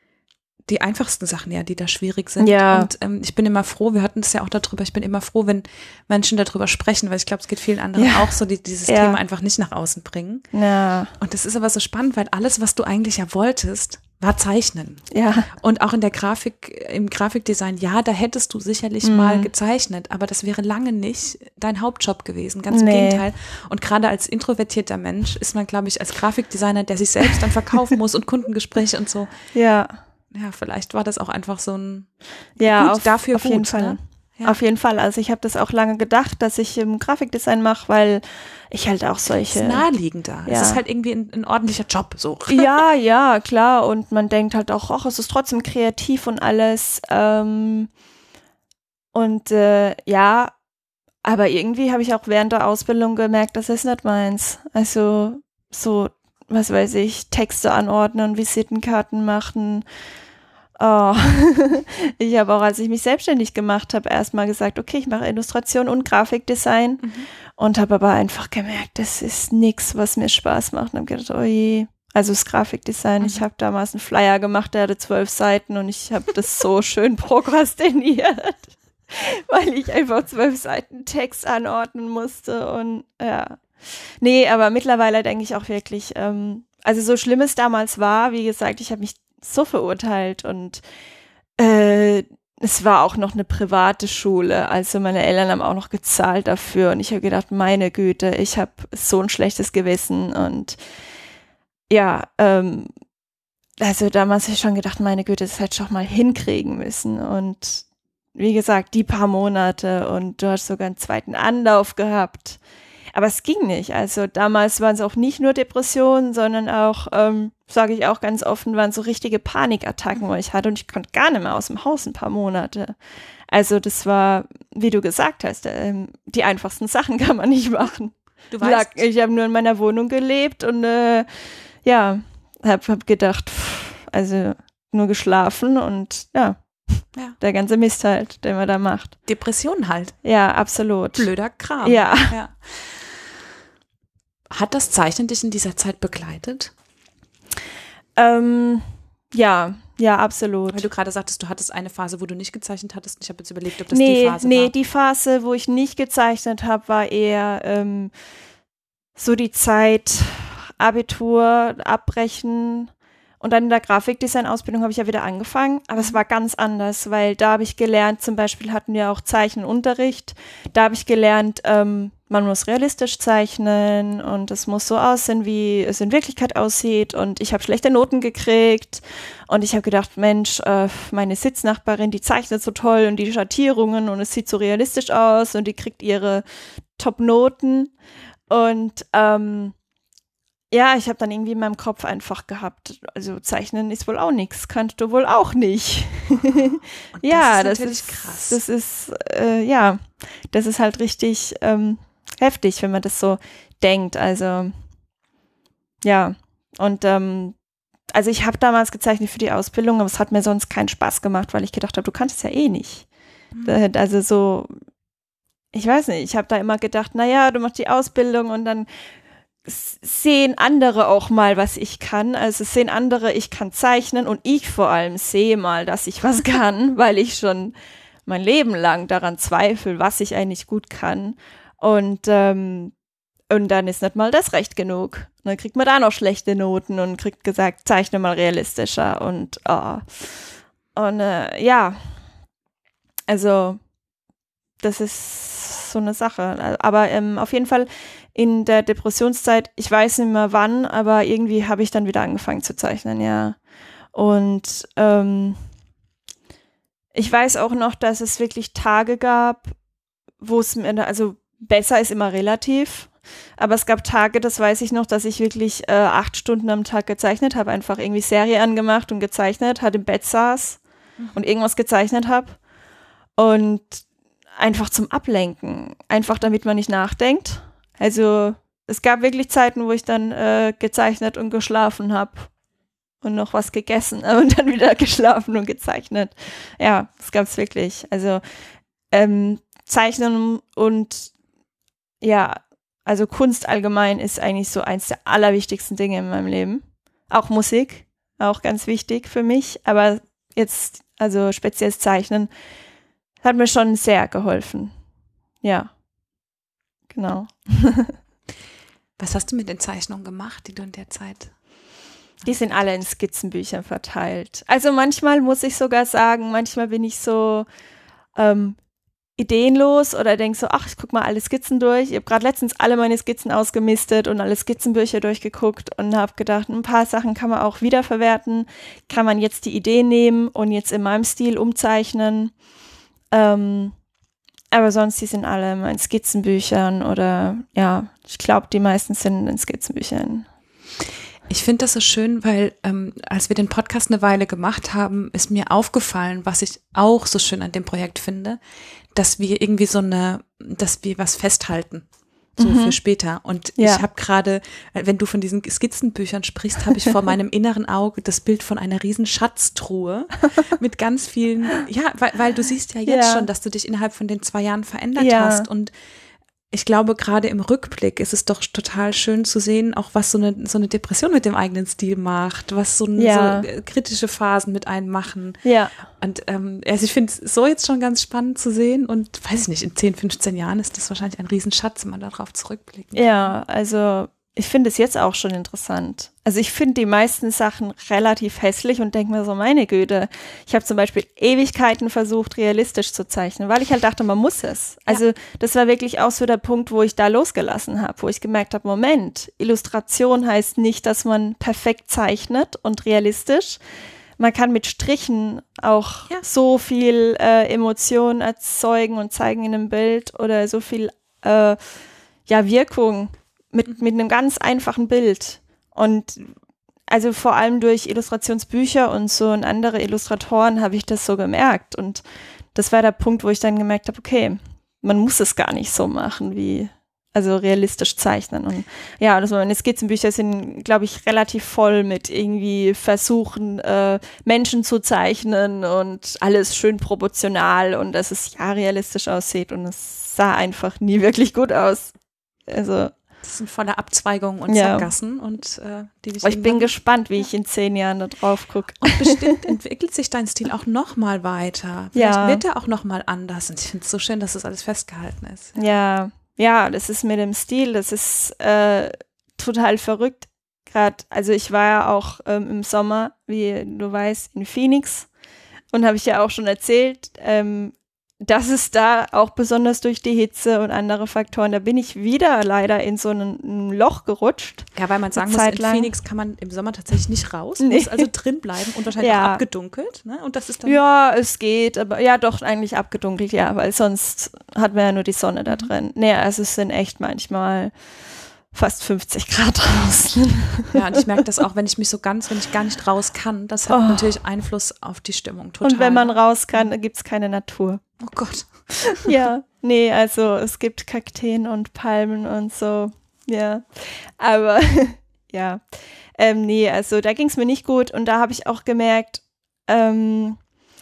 die einfachsten Sachen, ja, die da schwierig sind. Ja. Und ähm, ich bin immer froh, wir hatten es ja auch darüber, ich bin immer froh, wenn Menschen darüber sprechen, weil ich glaube, es geht vielen anderen ja. auch so, die dieses ja. Thema einfach nicht nach außen bringen. Ja. Und das ist aber so spannend, weil alles, was du eigentlich ja wolltest, war Zeichnen. Ja. Und auch in der Grafik, im Grafikdesign, ja, da hättest du sicherlich mhm. mal gezeichnet, aber das wäre lange nicht dein Hauptjob gewesen. Ganz im nee. Gegenteil. Und gerade als introvertierter Mensch ist man, glaube ich, als Grafikdesigner, der sich selbst dann verkaufen muss und Kundengespräche und so. Ja ja, vielleicht war das auch einfach so ein ja, gut, auf, dafür auf gut, jeden Fall. Ne? Ja. Auf jeden Fall. Also ich habe das auch lange gedacht, dass ich im Grafikdesign mache, weil ich halt auch solche. Es ist naheliegender. Ja. Es ist halt irgendwie ein, ein, ordentlicher Job so. Ja, ja, klar. Und man denkt halt auch, ach, es ist trotzdem kreativ und alles. Ähm, und äh, ja, aber irgendwie habe ich auch während der Ausbildung gemerkt, das ist nicht meins. Also so, was weiß ich, Texte anordnen, Visitenkarten machen, Oh. ich habe auch, als ich mich selbstständig gemacht habe, erstmal gesagt, okay, ich mache Illustration und Grafikdesign mhm. und habe aber einfach gemerkt, das ist nichts, was mir Spaß macht. Und habe gedacht, oh je. Also das Grafikdesign, mhm. ich habe damals einen Flyer gemacht, der hatte zwölf Seiten und ich habe das so schön prokrastiniert, weil ich einfach zwölf Seiten Text anordnen musste und ja. Nee, aber mittlerweile denke ich auch wirklich, ähm, also so schlimm es damals war, wie gesagt, ich habe mich so verurteilt und äh, es war auch noch eine private Schule, also meine Eltern haben auch noch gezahlt dafür und ich habe gedacht, meine Güte, ich habe so ein schlechtes Gewissen und ja, ähm, also damals habe ich schon gedacht, meine Güte, das hätte ich schon mal hinkriegen müssen und wie gesagt, die paar Monate und du hast sogar einen zweiten Anlauf gehabt. Aber es ging nicht. Also damals waren es auch nicht nur Depressionen, sondern auch, ähm, sage ich auch ganz offen, waren so richtige Panikattacken, wo ich hatte und ich konnte gar nicht mehr aus dem Haus ein paar Monate. Also das war, wie du gesagt hast, ähm, die einfachsten Sachen kann man nicht machen. Du weißt. Ich habe nur in meiner Wohnung gelebt und äh, ja, habe hab gedacht, pff, also nur geschlafen und ja, ja. Der ganze Mist halt, den man da macht. Depression halt. Ja, absolut. Blöder Kram. Ja. ja. Hat das Zeichnen dich in dieser Zeit begleitet? Ähm, ja, ja, absolut. Weil du gerade sagtest, du hattest eine Phase, wo du nicht gezeichnet hattest. Ich habe jetzt überlegt, ob das nee, die Phase nee, war. Nee, die Phase, wo ich nicht gezeichnet habe, war eher ähm, so die Zeit Abitur abbrechen und dann in der Grafikdesign-Ausbildung habe ich ja wieder angefangen, aber es mhm. war ganz anders, weil da habe ich gelernt, zum Beispiel hatten wir auch Zeichenunterricht, da habe ich gelernt, ähm, man muss realistisch zeichnen und es muss so aussehen, wie es in Wirklichkeit aussieht. Und ich habe schlechte Noten gekriegt und ich habe gedacht, Mensch, äh, meine Sitznachbarin, die zeichnet so toll und die Schattierungen und es sieht so realistisch aus und die kriegt ihre Top-Noten. Und ähm, ja, ich habe dann irgendwie in meinem Kopf einfach gehabt, also zeichnen ist wohl auch nichts, kannst du wohl auch nicht. ja, das ist, das ist krass. Das ist, äh, ja, das ist halt richtig ähm, heftig, wenn man das so denkt. Also, ja, und ähm, also ich habe damals gezeichnet für die Ausbildung, aber es hat mir sonst keinen Spaß gemacht, weil ich gedacht habe, du kannst es ja eh nicht. Mhm. Also so, ich weiß nicht, ich habe da immer gedacht, naja, du machst die Ausbildung und dann sehen andere auch mal, was ich kann. Also sehen andere, ich kann zeichnen und ich vor allem sehe mal, dass ich was kann, weil ich schon mein Leben lang daran zweifle, was ich eigentlich gut kann. Und, ähm, und dann ist nicht mal das recht genug. Und dann kriegt man da noch schlechte Noten und kriegt gesagt, zeichne mal realistischer und oh. und äh, ja, also das ist so eine Sache. Aber ähm, auf jeden Fall in der Depressionszeit, ich weiß nicht mehr wann, aber irgendwie habe ich dann wieder angefangen zu zeichnen, ja. Und ähm, ich weiß auch noch, dass es wirklich Tage gab, wo es mir, also besser ist immer relativ, aber es gab Tage, das weiß ich noch, dass ich wirklich äh, acht Stunden am Tag gezeichnet habe, einfach irgendwie Serie angemacht und gezeichnet, halt im Bett saß mhm. und irgendwas gezeichnet habe. Und einfach zum Ablenken, einfach damit man nicht nachdenkt. Also es gab wirklich Zeiten, wo ich dann äh, gezeichnet und geschlafen habe und noch was gegessen und dann wieder geschlafen und gezeichnet. Ja, das gab es wirklich. Also ähm, Zeichnen und ja, also Kunst allgemein ist eigentlich so eins der allerwichtigsten Dinge in meinem Leben. Auch Musik, auch ganz wichtig für mich. Aber jetzt, also spezielles Zeichnen, hat mir schon sehr geholfen. Ja. Genau. Was hast du mit den Zeichnungen gemacht, die du in der Zeit? Die sind alle in Skizzenbüchern verteilt. Also manchmal muss ich sogar sagen, manchmal bin ich so ähm, ideenlos oder denke so, ach, ich guck mal alle Skizzen durch. Ich habe gerade letztens alle meine Skizzen ausgemistet und alle Skizzenbücher durchgeguckt und habe gedacht, ein paar Sachen kann man auch wiederverwerten. Kann man jetzt die Idee nehmen und jetzt in meinem Stil umzeichnen. Ähm, aber sonst, die sind alle in Skizzenbüchern oder ja, ich glaube, die meisten sind in Skizzenbüchern. Ich finde das so schön, weil ähm, als wir den Podcast eine Weile gemacht haben, ist mir aufgefallen, was ich auch so schön an dem Projekt finde, dass wir irgendwie so eine, dass wir was festhalten so mhm. für später. Und ja. ich habe gerade, äh, wenn du von diesen Skizzenbüchern sprichst, habe ich vor meinem inneren Auge das Bild von einer riesen Schatztruhe mit ganz vielen, ja, weil, weil du siehst ja jetzt ja. schon, dass du dich innerhalb von den zwei Jahren verändert ja. hast und ich glaube, gerade im Rückblick ist es doch total schön zu sehen, auch was so eine, so eine Depression mit dem eigenen Stil macht, was so, ja. so äh, kritische Phasen mit einem machen. Ja. Und ähm, also ich finde es so jetzt schon ganz spannend zu sehen und weiß ich nicht, in 10, 15 Jahren ist das wahrscheinlich ein Riesenschatz, wenn man darauf zurückblickt. Ja, also ich finde es jetzt auch schon interessant. Also ich finde die meisten Sachen relativ hässlich und denke mir so, meine Güte. Ich habe zum Beispiel Ewigkeiten versucht, realistisch zu zeichnen, weil ich halt dachte, man muss es. Also ja. das war wirklich auch so der Punkt, wo ich da losgelassen habe, wo ich gemerkt habe, Moment, Illustration heißt nicht, dass man perfekt zeichnet und realistisch. Man kann mit Strichen auch ja. so viel äh, Emotion erzeugen und zeigen in einem Bild oder so viel äh, ja, Wirkung mit, mit einem ganz einfachen Bild. Und also vor allem durch Illustrationsbücher und so und andere Illustratoren habe ich das so gemerkt. Und das war der Punkt, wo ich dann gemerkt habe, okay, man muss es gar nicht so machen wie, also realistisch zeichnen. Und ja, also meine Skizzenbücher sind, glaube ich, relativ voll mit irgendwie Versuchen, äh, Menschen zu zeichnen und alles schön proportional und dass es ja realistisch aussieht und es sah einfach nie wirklich gut aus. Also das sind voller Abzweigungen und ja. Sackgassen und äh, die Ich bin gespannt, wie ich in zehn Jahren da drauf gucke. Und bestimmt entwickelt sich dein Stil auch noch mal weiter. Vielleicht ja. wird er auch noch mal anders. Und ich finde es so schön, dass das alles festgehalten ist. Ja, ja, das ist mit dem Stil, das ist äh, total verrückt. Gerade, also ich war ja auch ähm, im Sommer, wie du weißt, in Phoenix und habe ich ja auch schon erzählt, ähm, das ist da auch besonders durch die Hitze und andere Faktoren, da bin ich wieder leider in so ein Loch gerutscht. Ja, weil man sagen muss, in Phoenix kann man im Sommer tatsächlich nicht raus, nee. muss also drin bleiben und wahrscheinlich ja. auch abgedunkelt. Ne? Und das ist dann ja, es geht, aber ja, doch eigentlich abgedunkelt, ja, weil sonst hat man ja nur die Sonne da drin. Nee, also es sind echt manchmal fast 50 Grad draußen. Ja, und ich merke das auch, wenn ich mich so ganz, wenn ich gar nicht raus kann, das hat Oh. natürlich Einfluss auf die Stimmung total. Und wenn man raus kann, gibt es keine Natur. Oh Gott. Ja, nee, also es gibt Kakteen und Palmen und so. Ja, aber ja, ähm, nee, also da ging es mir nicht gut und da habe ich auch gemerkt, ähm,